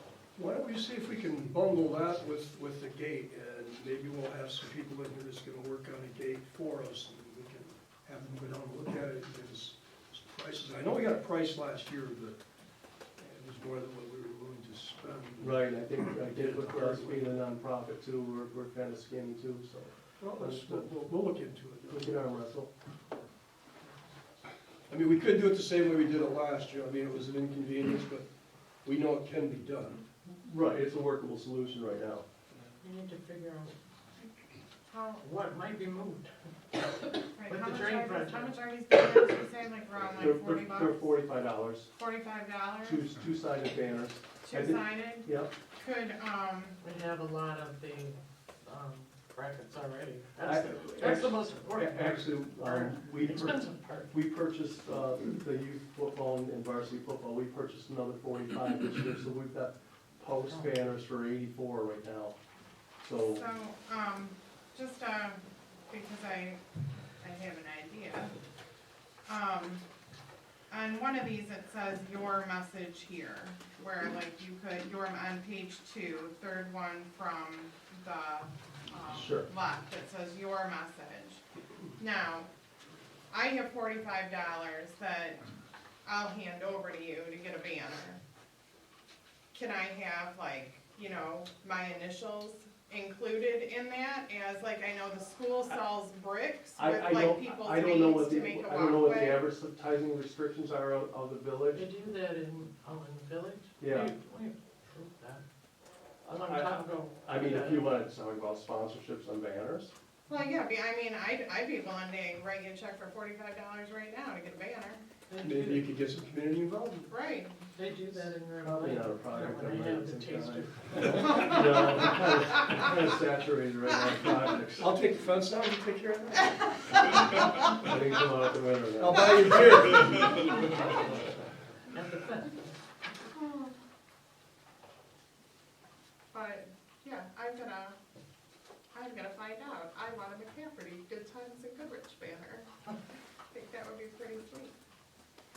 Why don't we see if we can bundle that with, with the gate, and maybe we'll have some people in here that's gonna work on a gate for us, and we can have them go down and look at it, and give us some prices. I know we got a price last year, but it was more than what we were willing to spend. Right, I think, I did with us being a nonprofit too, we're, we're kind of skinny too, so Well, let's, we'll, we'll- we'll look into we it. can arm wrestle. I mean, we could do it the same way we did it last year, I mean, it was an inconvenience, but we know it can be done. Right, it's a workable solution right now. You need to figure out how, what might be moved. right, With how the much drain are these, how project. much are these banners, you say like we're on They're- like forty bucks? They're forty-five dollars, Forty-five dollars, two, two-sided banners, I think- two-sided, yep. could, um, We have a lot of the, um, brackets already. I- That's, the- that's the most A- important part. Actually, um, we, pur- Expensive part. we purchased, uh, the youth football and varsity football, we purchased another forty-five this year, so we've got post banners for eighty-four right now. So, So, um, just, uh, because I, I have an idea. Um, on one of these, it says your message here, where like you could, you're on page two, third one from the, Sure. um, left, it says your message. Now, I have forty-five dollars that I'll hand over to you to get a banner. Can I have like, you know, my initials included in that as, like, I know the school sells bricks I, with I like don't, people's I don't know names what to the, make a walkway. I don't know what the advertising restrictions are of, of the village. They do that in, oh, in the village? Yeah. We we approved that. A long I- time ago. I mean, if you wanted to talk about sponsorships on banners, Well, yeah, be- I mean, I'd, I'd be willing to write you a check for forty-five dollars right now to get a banner. They Maybe you do, could get some community involvement. Right. they do that in Grand probably Lake. not a product. When that they have the might- taster. You know, I'm kind of- I'm kind of saturated right now, products. I'll take the fence down, you take care of that. I didn't come out the window. I'll buy you beer. At the fence. But, yeah, I'm gonna, I'm gonna find out. I want a McCafferty Good Times and Goodrich banner. I think that would be pretty sweet.